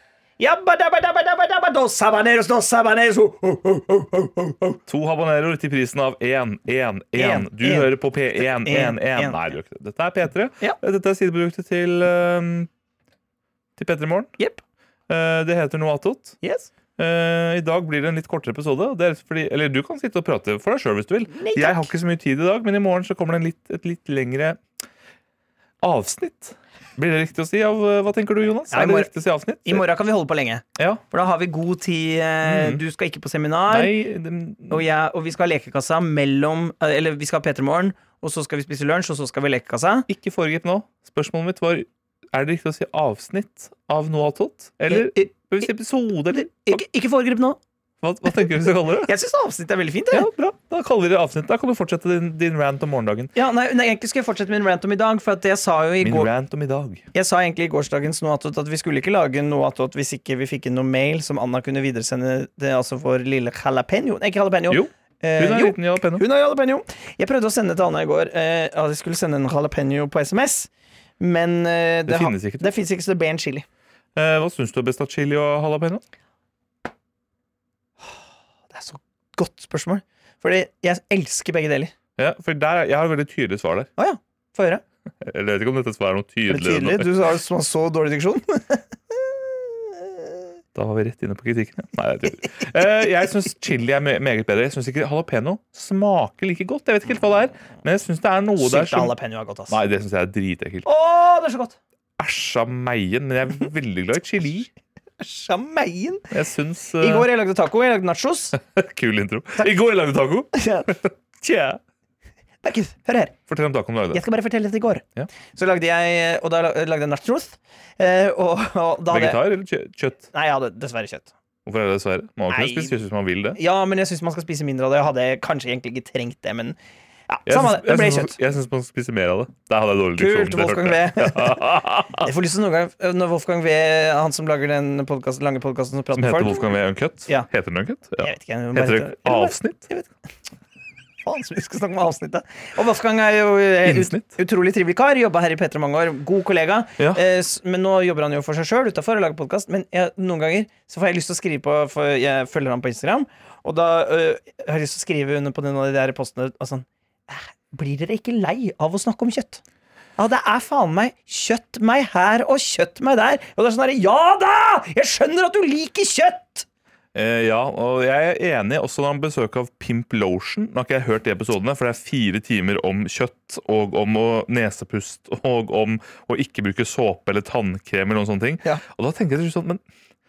Jabba-dabba-dabba-dabba-dabba-dos habaneros, dos habaneros ho, ho, ho, ho, ho, ho, ho. To habanero til prisen av 1, 1, 1. En, Du en. hører på P1, 1, En, 1. en. Nei, du gjør ikke det. Dette er P3. Ja. Dette er sideproduktet til, ehm, til P3 Morgen. Jepp. Eh, det heter noe attåt. Yes. Eh, I dag blir det en litt kortere episode. og Det er rett fordi, eller du kan sitte og prate for deg sjøl hvis du vil. Nei, Jeg har takk. ikke så mye tid i dag, men i morgen så kommer det en litt, et litt lengre avsnitt. Blir det riktig å si? av, eh, Hva tenker du, Jonas? Ja, i er det morgen- riktig å si avsnitt? I morgen kan vi holde på lenge, Ja. for da har vi god tid. eh, Mm. Du skal ikke på seminar, Nei, det- og, jeg, og vi skal ha lekekassa mellom eh, Eller vi skal ha P3 Morgen, og så skal vi spise lunsj, og så skal vi ha lekekassa. ikke foregrip nå. Spørsmålet mitt var Er det riktig å si avsnitt av noe attåt? Eller Eh, eh, bør vi si episode, eller? Ikke, ikke foregrip nå. Hva, hva tenker du vi skal kalle det? Jeg syns avsnittet er veldig fint. Ja, Jeg. bra. Da kaller vi det avsnitt. Da kan du fortsette din, din rant om morgendagen. Ja, nei, nei, egentlig skulle jeg fortsette min rant om i dag, for at jeg sa jo i Min går rant om i dag. Jeg sa egentlig i gårsdagens noe attåt at vi skulle ikke lage noe attåt hvis ikke vi fikk inn noe mail som Anna kunne videresende til altså vår lille jalapeño. Nei, ikke jalapeño. Jo, Eh, hun er en jo. liten jalapeno. Hun er jalapeño. Jeg prøvde å sende til Anna i går eh, at jeg skulle sende en jalapeño på SMS, men eh, Det har- finnes ikke. Det finnes ikke, så det ble en chili. Eh, hva syns du er best av chili og jalapeño? Det er så godt spørsmål. Fordi jeg elsker begge deler. Ja, for der, jeg har et veldig tydelig svar der. Å ja. Få høre. Jeg vet ikke om dette svaret er noe Er det tydeligere. enn tydelig? det. Du har så, så dårlig diksjon. Da var vi rett inne på kritikken. Nei, jeg tror eh, Jeg syns chili er me- meget bedre. Jeg syns ikke jalapeño smaker like godt. Jeg vet ikke helt hva det er, men jeg syns det er noe Sylta der som jalapeño er godt, ass. Nei, det syns jeg er dritekkelt. Å, det er så godt! Æsja meien, men jeg er veldig glad i chili. Sjamein. Jeg syns I eh, går jeg lagde taco. Jeg lagde nachos. Kul intro. I går lagde taco. Ja. Tja. Markus, hør her. Fortell om tacoen du lagde. Jeg skal bare fortelle dette i går. Ja. Så lagde jeg Og da la- lagde jeg nachos. eh, Og, og da hadde jeg Vegetar eller kjø- kjøtt? Nei, jeg hadde dessverre kjøtt. Hvorfor er det dessverre? Man må Nei. kunne spise kjøtt hvis man vil det. Ja, men jeg syns man skal spise mindre av det. Jeg hadde kanskje egentlig ikke trengt det, men ja, Jeg samme syns- det. Det ble jeg syns- kjøtt. Jeg syns man skal spise mer av det. Der hadde jeg dårlig Kult, diksjon, det Wolfgang hørte jeg. V. Jeg får lyst til noen gang Når Wolfgang V, han som lager den podcasten, lange podkasten som prater Som med heter folk Wolfgang V Uncut? Ja. Heter den Uncut? Ja. Jeg vet ikke. jeg må bare Heter hete- det avsnitt? Jeg vet ikke. Faen, så vi skal snakke om avsnittet. Og Wolfgang er jo eh, ut, Innsnitt. utrolig trivelig kar. Jobba her i P3 mange år. God kollega. Ja. Eh, s- men nå jobber han jo for seg sjøl utafor og lager podkast. Men jeg, noen ganger så får jeg lyst til å skrive på For jeg følger ham på Instagram, og da eh, har jeg lyst til å skrive under på noen av de der postene og sånn eh, Blir dere ikke lei av å snakke om kjøtt? Ja, det er faen meg kjøtt meg her og kjøtt meg der. Og det er sånn herre Ja da! Jeg skjønner at du liker kjøtt! Eh, ja, og jeg er enig også når han besøk av Pimp Lotion. Nå har ikke jeg hørt de episodene, for det er fire timer om kjøtt og om å nesepust og om å ikke bruke såpe eller tannkrem eller noen sånne ting. Ja. Og da tenker jeg til slutt sånn, men